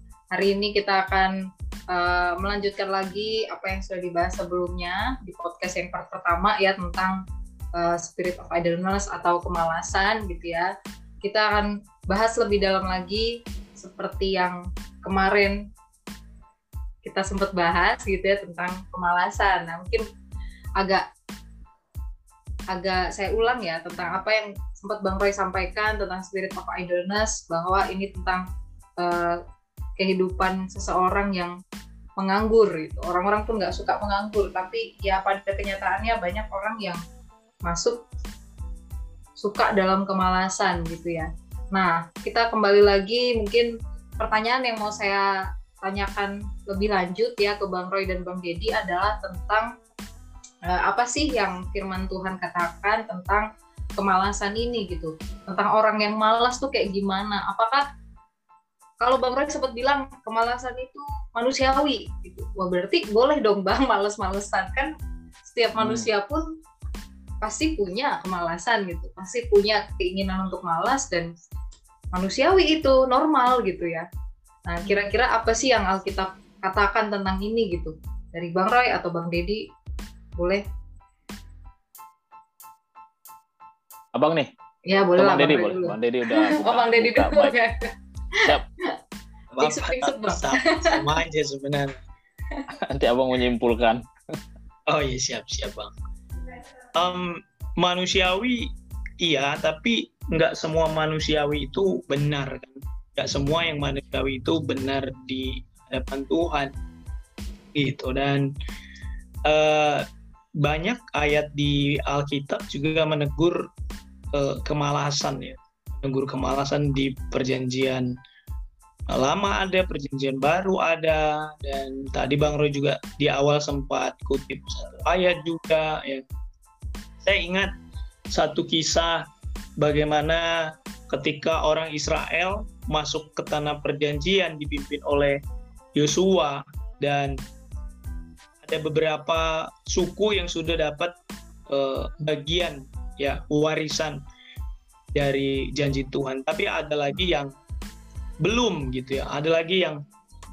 Hari ini kita akan uh, melanjutkan lagi apa yang sudah dibahas sebelumnya di podcast yang pertama ya tentang uh, spirit of idleness atau kemalasan gitu ya. Kita akan bahas lebih dalam lagi seperti yang kemarin kita sempat bahas gitu ya tentang kemalasan. Nah, mungkin agak agak saya ulang ya tentang apa yang sempat Bang Roy sampaikan tentang spirit of idleness bahwa ini tentang uh, kehidupan seseorang yang menganggur gitu. Orang-orang pun nggak suka menganggur, tapi ya pada kenyataannya banyak orang yang masuk suka dalam kemalasan gitu ya. Nah, kita kembali lagi mungkin pertanyaan yang mau saya tanyakan lebih lanjut ya ke Bang Roy dan Bang Dedi adalah tentang uh, apa sih yang firman Tuhan katakan tentang kemalasan ini gitu. Tentang orang yang malas tuh kayak gimana? Apakah kalau Bang Roy sempat bilang kemalasan itu manusiawi gitu. Wah berarti boleh dong Bang males-malesan. Kan setiap hmm. manusia pun pasti punya kemalasan gitu. Pasti punya keinginan untuk malas dan manusiawi itu normal gitu ya. Nah kira-kira apa sih yang Alkitab katakan tentang ini gitu? Dari Bang Roy atau Bang Dedi boleh Abang nih. Ya boleh lah. Bang Dedi boleh. Bang Dedi udah. oh Bang Dedi dulu. Siap. sama aja sebenarnya. Nanti abang menyimpulkan. Oh iya siap siap bang. Um, manusiawi iya tapi nggak semua manusiawi itu benar kan. Nggak semua yang manusiawi itu benar di hadapan Tuhan. Gitu dan uh, banyak ayat di Alkitab juga menegur uh, kemalasan ya. Menegur kemalasan di perjanjian lama ada perjanjian baru ada dan tadi Bang Roy juga di awal sempat kutip satu ayat juga ya. Saya ingat satu kisah bagaimana ketika orang Israel masuk ke tanah perjanjian dipimpin oleh Yosua dan ada beberapa suku yang sudah dapat uh, bagian ya warisan dari janji Tuhan. Tapi ada lagi yang belum gitu ya. Ada lagi yang